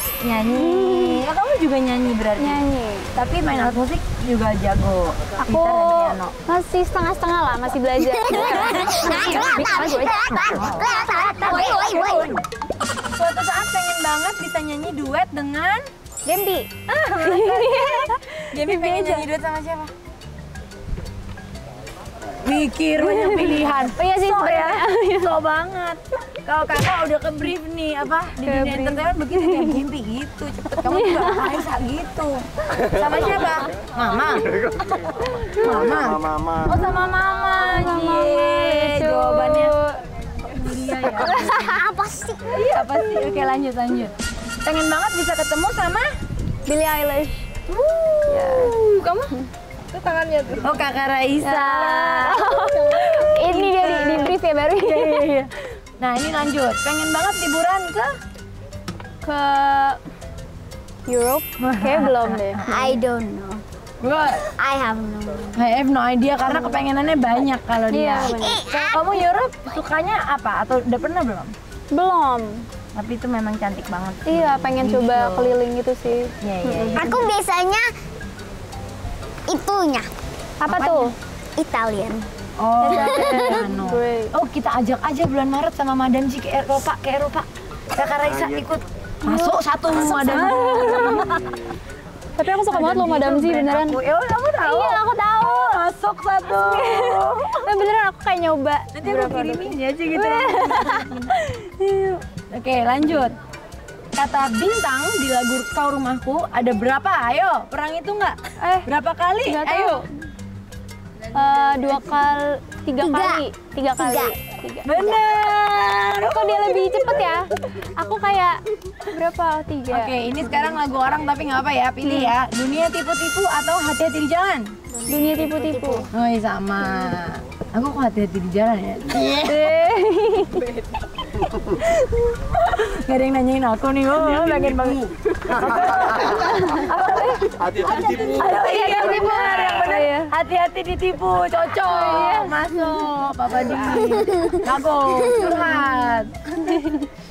Nyanyi. Ya, kamu juga nyanyi berarti. Nyanyi. Tapi main alat musik juga jago. Aku masih setengah-setengah lah, masih belajar. Suatu saat pengen banget bisa nyanyi duet dengan Gembi. Jamie pengen nyanyi duet sama siapa? Mikir banyak pilihan. Oh iya sih, so, ya. sebenarnya. so banget. Kalau kakak udah ke brief nih apa di Ke dunia entertainment begitu kayak Gimpi gitu. Cepet kamu juga Aisyah gitu. Sama siapa? Mama. Mama. Mama. Oh sama mama. Cie, lucu. jawabannya iya ya. Apa sih? Iya pasti. Oke lanjut lanjut. Pengen banget bisa ketemu sama Billie Eilish. Uh, kamu? Itu tangannya tuh. Oh kakak Raisa. Ini dia di, di brief ya baru. Iya iya iya. Nah ini lanjut. Pengen banget liburan ke? Ke Europe? Kayak belum deh. I don't know. Gua I have no. I have no idea karena kepengenannya banyak kalau dia. Iya. Kalau kamu Europe sukanya apa? Atau udah pernah belum? Belum. Tapi itu memang cantik banget. Iya, pengen coba keliling gitu sih. Iya iya. iya. Aku biasanya itunya Apa tuh? Italian. Oh, ano. Great. Oh kita ajak aja bulan Maret sama Madam Ji ke Eropa, ke Eropa. Kakak Raisa ikut masuk satu Madam Ji. Tapi aku suka banget loh Madam Ji beneran. Aku, ya aku tahu. Iya, aku tahu. Masuk satu. Tapi beneran aku kayak nyoba. Nanti aku kirimin ya aja gitu. Oke lanjut. Kata bintang di lagu Kau Rumahku ada berapa? Ayo, perang itu nggak? Eh, Berapa kali? tahu. Ayo. Eh, dua kali, tiga, Tiga. kali, tiga kali, Tiga. tiga. Benar. Kok dia lebih cepet ya? Aku kayak berapa? Tiga. Oke, ini sekarang lagu orang tapi nggak apa ya, pilih ya. Dunia tipu-tipu atau hati-hati di jalan? Dunia tipu-tipu. Oh sama. Aku kok hati-hati di jalan ya? Gak ada yang nanyain aku nih, oh pengen banget. Hati-hati ditipu. Iya ditipu, yang bener. Iya. Hati-hati ditipu, cocok. Masuk, Papa Di. Aku, curhat.